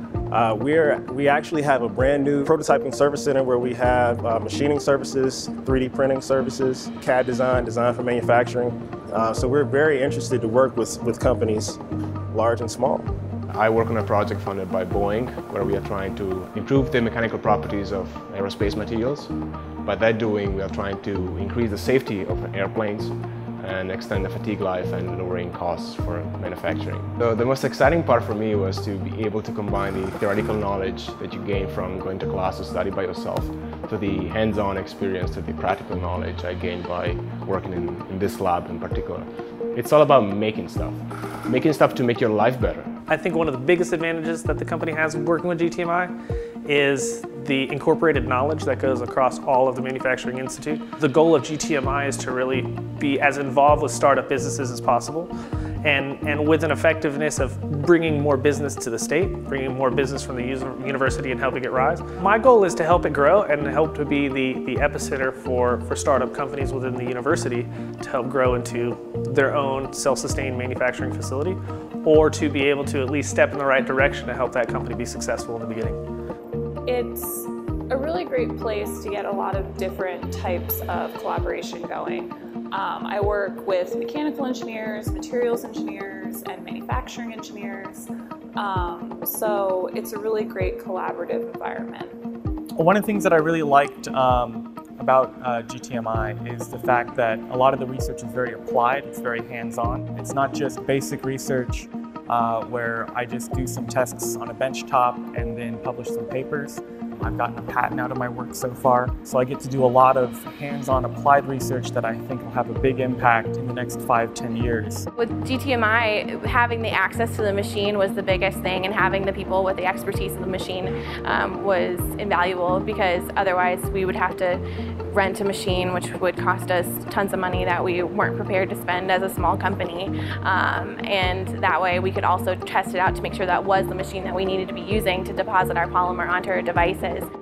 Uh, we're, we actually have a brand new prototyping service center where we have uh, machining services, 3D printing services, CAD design, design for manufacturing. Uh, so we're very interested to work with, with companies large and small. I work on a project funded by Boeing where we are trying to improve the mechanical properties of aerospace materials. By that doing, we are trying to increase the safety of airplanes and extend the fatigue life and lowering costs for manufacturing. So the most exciting part for me was to be able to combine the theoretical knowledge that you gain from going to class to study by yourself to the hands-on experience, to the practical knowledge I gained by working in, in this lab in particular. It's all about making stuff, making stuff to make your life better. I think one of the biggest advantages that the company has working with GTMI is the incorporated knowledge that goes across all of the Manufacturing Institute. The goal of GTMI is to really be as involved with startup businesses as possible and, and with an effectiveness of bringing more business to the state, bringing more business from the university and helping it rise. My goal is to help it grow and help to be the, the epicenter for, for startup companies within the university to help grow into their own self-sustained manufacturing facility or to be able to at least step in the right direction to help that company be successful in the beginning. It's a really great place to get a lot of different types of collaboration going. Um, I work with mechanical engineers, materials engineers, and manufacturing engineers. Um, so it's a really great collaborative environment. One of the things that I really liked um, about uh, GTMI is the fact that a lot of the research is very applied, it's very hands-on. It's not just basic research uh, where I just do some tests on a bench top and then publish some papers. I've gotten a patent out of my work so far, so I get to do a lot of hands-on applied research that I think will have a big impact in the next five, ten years. With GTMI, having the access to the machine was the biggest thing, and having the people with the expertise of the machine um, was invaluable because otherwise we would have to rent a machine, which would cost us tons of money that we weren't prepared to spend as a small company. Um, and that way we could also test it out to make sure that was the machine that we needed to be using to deposit our polymer onto our devices.